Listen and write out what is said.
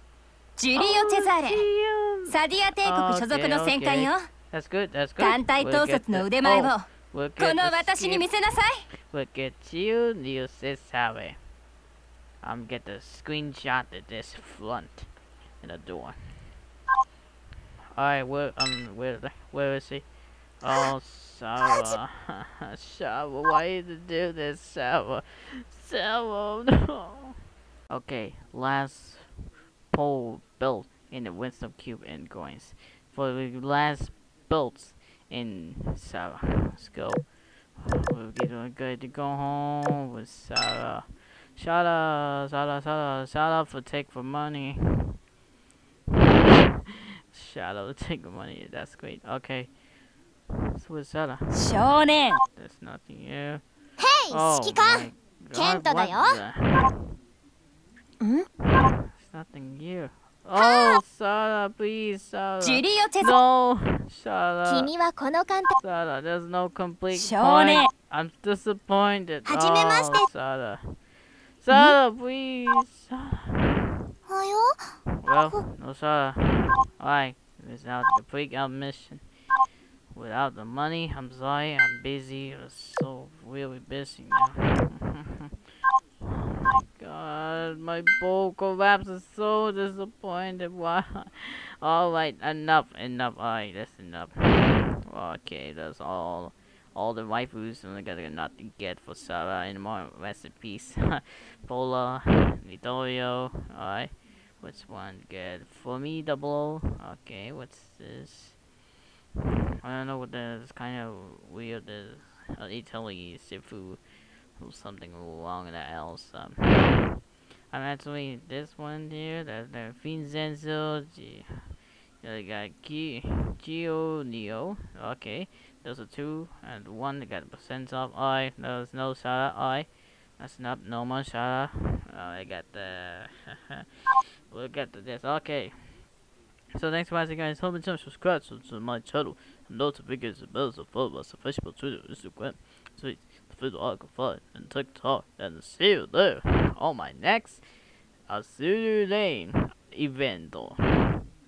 ジュリオ・チェザーレサディア帝国所属の戦艦よ艦隊統率の腕前をこの私に見せなさい We'll get you, you say, Sabe. I'm get the screenshot of this front in the door. Alright, where um where where is he? Oh Sarah Sarah, why did you do this, Sarah? Sarah no Okay, last pole built in the Winston Cube and coins. For the last built in Sarah. Let's go. We're good to go home with Sarah. Shut up, shut up, shut up, shut up for take for money. shut up, take money, that's great. Okay. So what's that? Uh? Shonen! There's nothing here. Hey, oh, Shikikan! Kento da yo! Hmm? nothing here. Oh, Sara, please, Sara. No, Sara. Sara, there's no complete point. I'm disappointed. Oh, Sara. Sarah, mm-hmm. please. はよ Well, no Sarah. Alright, it's now the complete out mission. Without the money, I'm sorry, I'm busy. I'm so really busy now. oh my god, my bowl collapses. So disappointed. Why? Alright, enough, enough. Alright, that's enough. Okay, that's all. All the waifus and I got nothing to not get for Sarah anymore. Rest in peace. Pola, Midoriyo. Alright. Which one good? For me, double. Okay, what's this? I don't know what that is. Kind of weird. This uh, Italy Sifu something along that else. Um, I'm actually this one here. That the Vincenzo. G. I got Ki Gio Neo. Okay, those a two and one. That got percent off. I there's no Shara. I. That's not no more Shara. Uh, I got the. we'll get to this. Okay. So thanks for watching guys. Hope you subscribe to, to my channel. And notifications and bells are follow us on Facebook, Twitter, Instagram, Tweet, Facebook, Archive, and TikTok. And see you there on my next Azur Lane event.